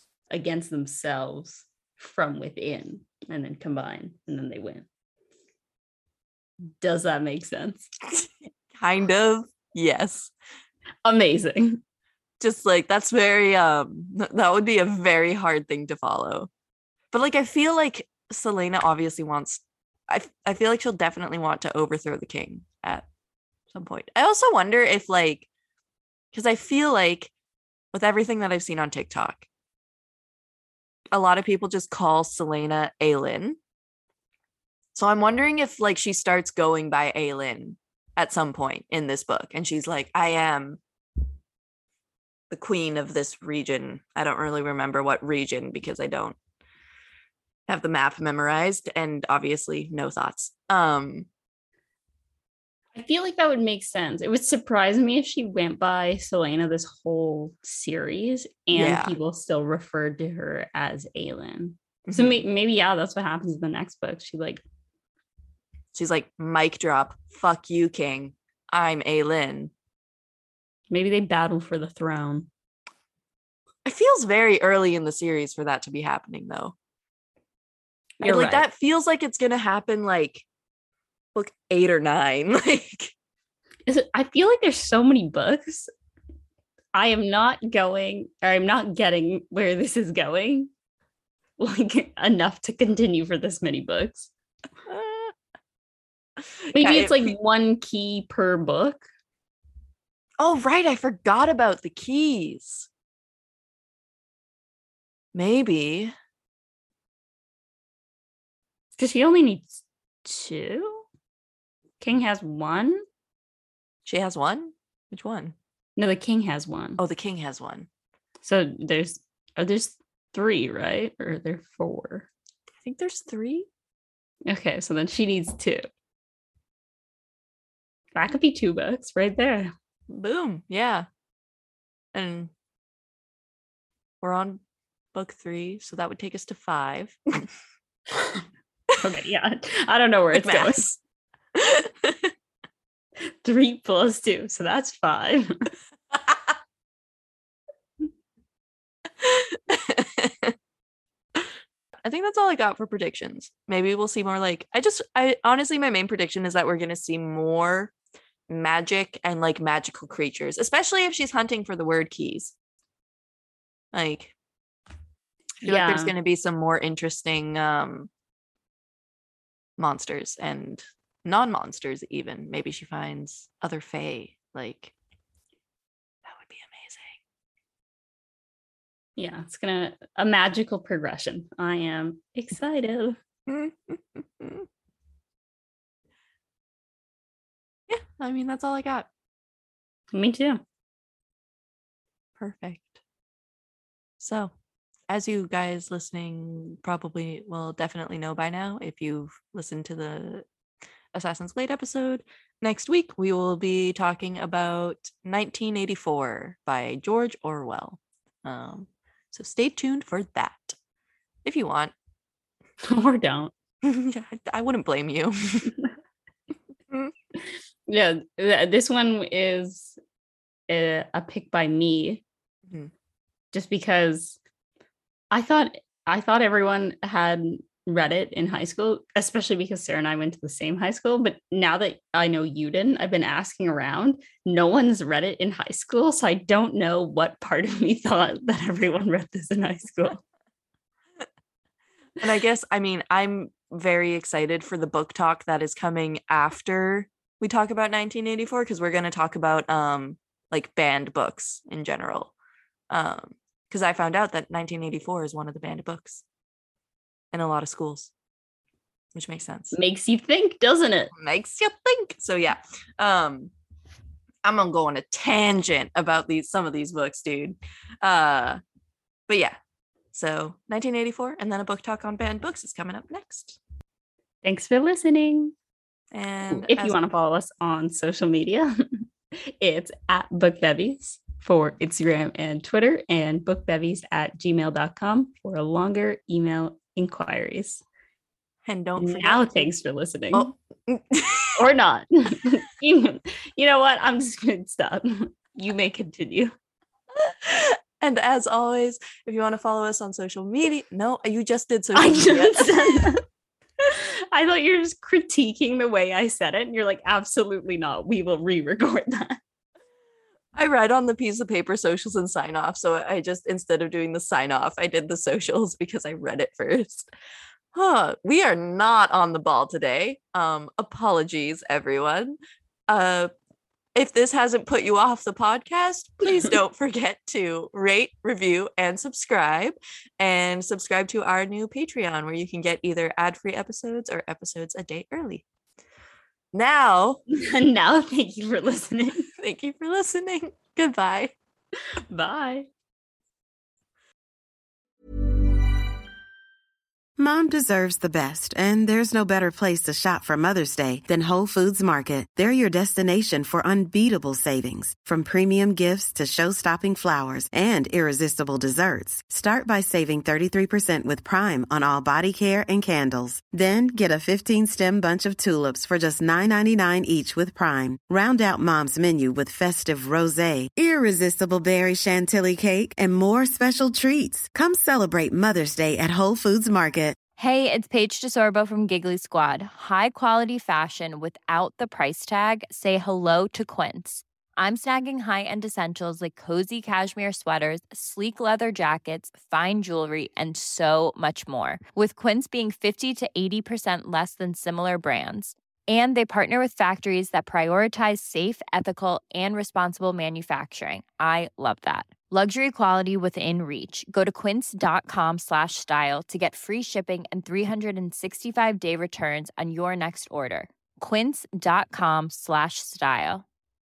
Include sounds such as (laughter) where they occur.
against themselves from within and then combine and then they win. Does that make sense? (laughs) kind of yes Amazing. Just like that's very um that would be a very hard thing to follow. But like i feel like celaena obviously wants i i feel like she'll definitely want to overthrow the king at some point. I also wonder if like because i feel like with everything that i've seen on tiktok a lot of people just call celaena aelin so i'm wondering if like she starts going by aelin at some point in this book and she's like i am the queen of this region. I don't really remember what region because I don't have the map memorized and obviously no thoughts. Um I feel like that would make sense. It would surprise me if she went by Celaena this whole series and Yeah. people still referred to her as Aelin. So mhm. may- maybe yeah, that's what happens in the next book. She like she's like mic drop, fuck you king. I'm Aelin. Maybe they battle for the throne. It feels very early in the series for that to be happening though. You're like right. that feels like it's going to happen like book 8 or 9 (laughs) like Is it, I feel like there's so many books. I am not going or I'm not getting where this is going (laughs) like enough to continue for this many books. Uh, maybe Yeah, it's it like one key per book. Oh, right. I forgot about the keys. Maybe. Because she only needs two. King has one. She has one? Which one? No, the king has one. Oh, the king has one. so there's are there's three, right? Or are there four? I think there's three. Okay, so then she needs two. That could be two books right there. Boom. Yeah. And we're on book three. So that would take us to five. (laughs) Okay, yeah. I don't know where Quick going. (laughs) Three plus two, so that's five. (laughs) I think that's all I got for predictions. Maybe we'll see more like I just I honestly my main prediction is that we're going to see more magic and like magical creatures, especially if she's hunting for the Wyrdkeys. Like I feel like there's going to be some more interesting um monsters and non-monsters even. Maybe she finds other fae like that would be amazing. Yeah, it's gonna a magical progression. I am (laughs) excited. (laughs) I mean that's all I got. Me too. Perfect. So, as you guys listening probably will definitely know by now, if you've listened to the Assassin's Blade episode, next week we will be talking about 1984 by George Orwell. Um, so stay tuned for that if you want. (laughs) or don't. (laughs) I wouldn't blame you. (laughs) Yeah, th- this one is a, a pick by me, Mhm. just because I thought I thought everyone had read it in high school, especially because Sarah and I went to the same high school. But now that I know you didn't, I've been asking around. No one's read it in high school, so I don't know what part of me (laughs) thought that everyone read this in high school. (laughs) and I guess I mean I'm very excited for the book talk that is coming after we talk about 1984 because we're going to talk about um like banned books in general. Um because I found out that 1984 is one of the banned books in a lot of schools, which makes sense. Makes you think, doesn't it? Makes you think. So yeah, um, I'm gonna go on a tangent about these some of these books, dude. Uh, but yeah, so 1984, and then a book talk on banned books is coming up next. Thanks for listening. And if you want to follow us on social media, (laughs) it's at bookbevies for Instagram and Twitter, and bookbevies at gmail.com for longer email inquiries. and don't forget Now, thanks for listening. Oh. (laughs) Or not. (laughs) you, know what? I'm just going to stop. You may continue. and as always, if you want to follow us on social media, no, you just did social media. I thought you were just critiquing the way I said it. And you're like, absolutely not. We will re record that. I read on the piece of paper socials and sign off. So I just, instead of doing the sign off, I did the socials because I read it first. Huh, we are not on the ball today. Um, apologies, everyone. Uh, if this hasn't put you off the podcast, please (laughs) don't forget to rate, review, and subscribe. And subscribe to our new Patreon where you can get either ad free episodes or episodes a day early. Now, (laughs) now, thank you for listening. (laughs) thank you for listening. Goodbye. Bye. Mom deserves the best, and there's no better place to shop for Mother's Day than Whole Foods Market. They're your destination for unbeatable savings, from premium gifts to show-stopping flowers and irresistible desserts. Start by saving 33% with Prime on all body care and candles. Then get a 15-stem bunch of tulips for just $9.99 each with Prime. Round out Mom's menu with festive rosé, irresistible berry chantilly cake, and more special treats. Come celebrate Mother's Day at Whole Foods Market. Hey, it's Paige DeSorbo from Giggly Squad. High quality fashion without the price tag. Say hello to Quince. I'm snagging high-end essentials like cozy cashmere sweaters, sleek leather jackets, fine jewelry, and so much more. With Quince being 50 to 80% less than similar brands. And they partner with factories that prioritize safe, ethical, and responsible manufacturing. I love that. Luxury quality within reach. Go to quince.com slash style to get free shipping and 365 day returns on your next order. Quince.com slash style.